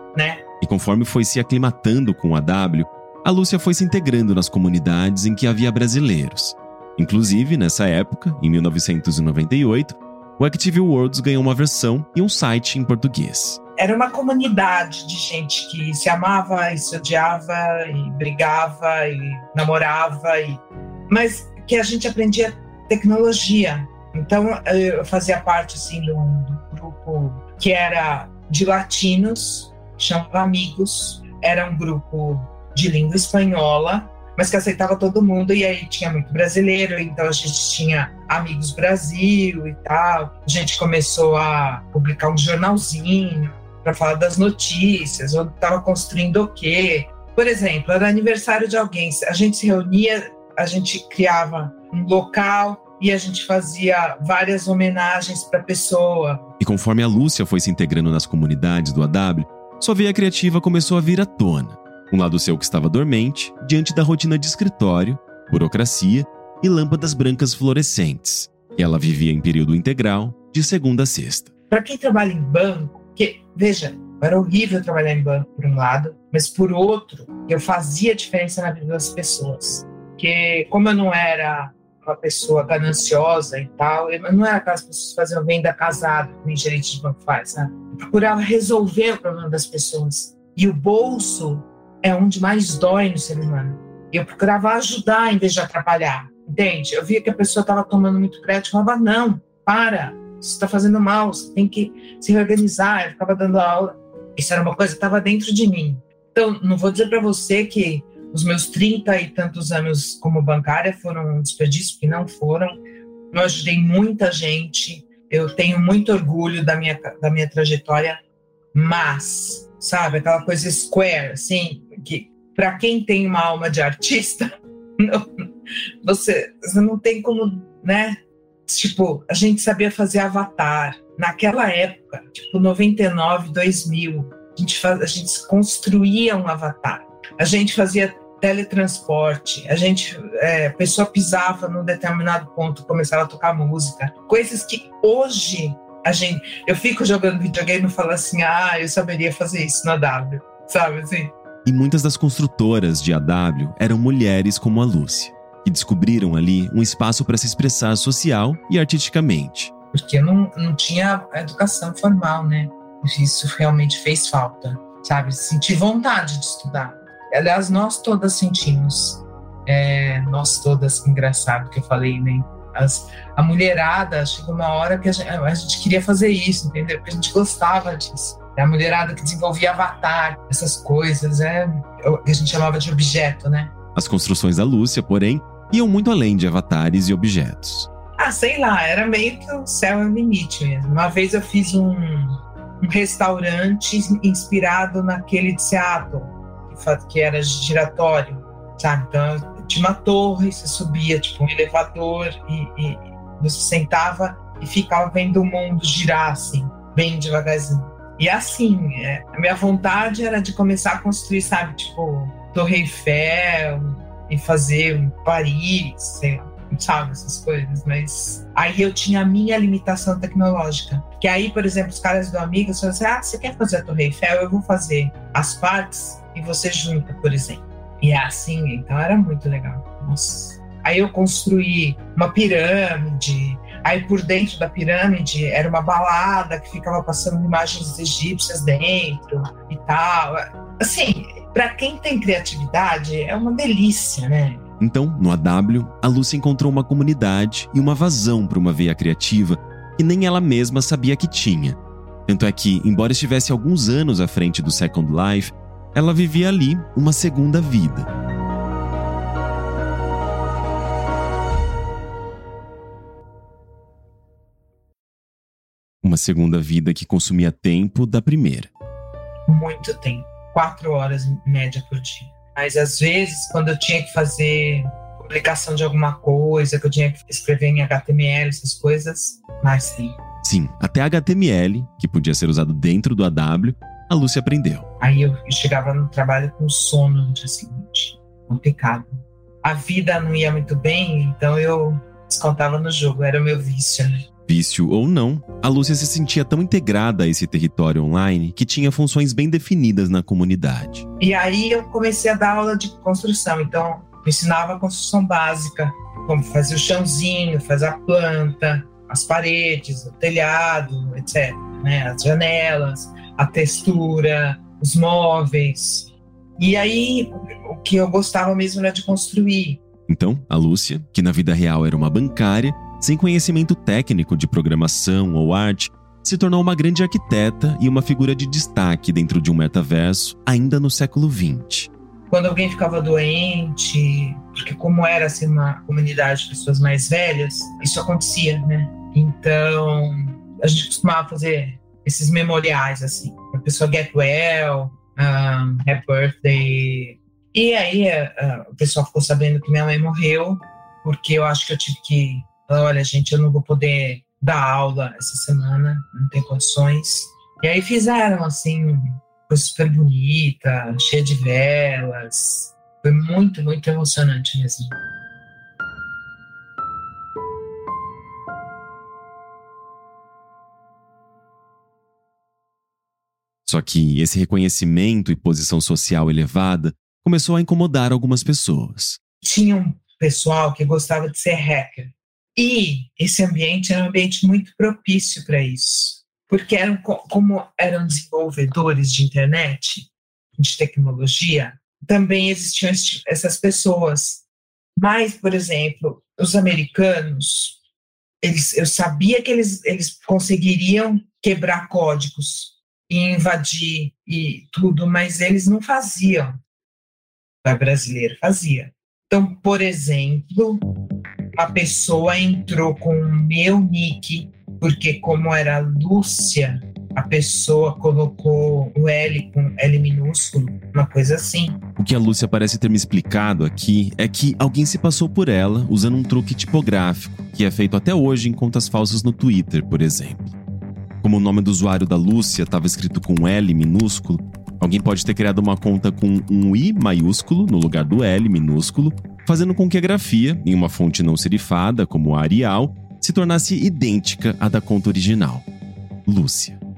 né? E conforme foi se aclimatando com a W, a Lúcia foi se integrando nas comunidades em que havia brasileiros. Inclusive, nessa época, em 1998, o Active Worlds ganhou uma versão e um site em português. Era uma comunidade de gente que se amava e se odiava e brigava e namorava, e... mas que a gente aprendia tecnologia. Então eu fazia parte assim do, grupo que era de latinos, chamava Amigos, era um grupo de língua espanhola mas que aceitava todo mundo, e aí tinha muito brasileiro, então a gente tinha Amigos Brasil e tal. A gente começou a publicar um jornalzinho para falar das notícias, onde estava construindo o quê. Por exemplo, era aniversário de alguém, a gente se reunia, a gente criava um local e a gente fazia várias homenagens para a pessoa. E conforme a Lúcia foi se integrando nas comunidades do AW, sua veia criativa começou a vir à tona um lado seu que estava dormente, diante da rotina de escritório, burocracia e lâmpadas brancas fluorescentes, ela vivia em período integral, de segunda a sexta. Para quem trabalha em banco, que, veja, era horrível trabalhar em banco, por um lado, mas por outro, eu fazia diferença na vida das pessoas. Porque, como eu não era uma pessoa gananciosa e tal, eu não era aquelas pessoas que faziam venda casada, como gerente de banco faz, sabe? Eu procurava resolver o problema das pessoas. E o bolso é onde mais dói no ser humano. Eu procurava ajudar em vez de atrapalhar, entende? Eu via que a pessoa estava tomando muito crédito, eu falava, não, para, isso está fazendo mal, você tem que se reorganizar. Eu ficava dando aula. Isso era uma coisa que estava dentro de mim. Então, não vou dizer para você que os meus 30 e tantos anos como bancária foram um desperdício, porque não foram. Eu ajudei muita gente, eu tenho muito orgulho da minha, da minha trajetória, mas sabe? Aquela coisa square, assim, que para quem tem uma alma de artista, não, você, você não tem como, né? Tipo, a gente sabia fazer avatar. Naquela época, tipo 99, 2000, a gente, faz, a gente construía um avatar. A gente fazia teletransporte, a gente, é, a pessoa pisava num determinado ponto, começava a tocar música, coisas que hoje a gente, eu fico jogando videogame e falo assim, ah, eu saberia fazer isso na W, sabe assim? E muitas das construtoras de AW eram mulheres como a Lúcia, que descobriram ali um espaço para se expressar social e artisticamente. Porque não, não tinha educação formal, né? Isso realmente fez falta, sabe? Senti vontade de estudar. Aliás, nós todas sentimos. É, nós todas, engraçado que eu falei, né? As, a mulherada chegou uma hora que a gente, a gente, queria fazer isso, entendeu? Porque a gente gostava disso. A mulherada que desenvolvia avatar, essas coisas, é o que a gente chamava de objeto, né? As construções da Lúcia, porém, iam muito além de avatares e objetos. Ah, sei lá, era meio que o céu é o limite mesmo. Uma vez eu fiz um, um restaurante inspirado naquele de Seattle, que era giratório, sabe? Então tinha uma torre, você subia, tipo um elevador, e, e você sentava e ficava vendo o mundo girar assim, bem devagarzinho. E assim, é, a minha vontade era de começar a construir, sabe, tipo, Torre Eiffel e fazer Paris, sei lá, sabe, essas coisas. Mas aí eu tinha a minha limitação tecnológica. Que aí, por exemplo, os caras do Amigo falaram assim: ah, você quer fazer a Torre Eiffel? Eu vou fazer as partes e você junta, por exemplo. E é assim, então era muito legal. Nossa. Aí eu construí uma pirâmide, Aí por dentro da pirâmide era uma balada que ficava passando imagens egípcias dentro e tal. Assim, para quem tem criatividade, é uma delícia, né? Então, no AW, a Lúcia encontrou uma comunidade e uma vazão para uma veia criativa que nem ela mesma sabia que tinha. Tanto é que, embora estivesse alguns anos à frente do Second Life, ela vivia ali uma segunda vida. Uma segunda vida que consumia tempo da primeira. Muito tempo. Quatro horas média por dia. Mas às vezes, quando eu tinha que fazer publicação de alguma coisa, que eu tinha que escrever em HTML, essas coisas, mais tempo. Sim, até HTML, que podia ser usado dentro do AW, a Lúcia aprendeu. Aí eu chegava no trabalho com sono no dia seguinte. Complicado. A vida não ia muito bem, então eu descontava no jogo, era o meu vício, né? Vício ou não, a Lúcia se sentia tão integrada a esse território online que tinha funções bem definidas na comunidade. E aí eu comecei a dar aula de construção, então eu ensinava a construção básica, como fazer o chãozinho, fazer a planta, as paredes, o telhado, etc. Né? As janelas, a textura, os móveis. E aí o que eu gostava mesmo era de construir. Então, a Lúcia, que na vida real era uma bancária, sem conhecimento técnico de programação ou arte, se tornou uma grande arquiteta e uma figura de destaque dentro de um metaverso ainda no século XX. Quando alguém ficava doente, porque como era assim uma comunidade de pessoas mais velhas, isso acontecia, né? Então, a gente costumava fazer esses memoriais assim, a pessoa get well, um, happy birthday. E aí uh, o pessoal ficou sabendo que minha mãe morreu, porque eu acho que eu tive que olha, gente, eu não vou poder dar aula essa semana, não tem condições. E aí fizeram, assim, coisa super bonita, cheia de velas. Foi muito, muito emocionante mesmo. Só que esse reconhecimento e posição social elevada começou a incomodar algumas pessoas. Tinha um pessoal que gostava de ser hacker. E esse ambiente era um ambiente muito propício para isso, porque eram como eram desenvolvedores de internet, de tecnologia, também existiam essas pessoas. Mas, por exemplo, os americanos, eles, eu sabia que eles, eles conseguiriam quebrar códigos e invadir e tudo, mas eles não faziam. O brasileiro fazia. Então, por exemplo, a pessoa entrou com o meu nick, porque como era Lúcia, a pessoa colocou o L com L minúsculo, uma coisa assim. O que a Lúcia parece ter me explicado aqui é que alguém se passou por ela usando um truque tipográfico, que é feito até hoje em contas falsas no Twitter, por exemplo. Como o nome do usuário da Lúcia estava escrito com L minúsculo, alguém pode ter criado uma conta com um I maiúsculo no lugar do L minúsculo fazendo com que a grafia, em uma fonte não serifada, como a Arial, se tornasse idêntica à da conta original. Lúcia.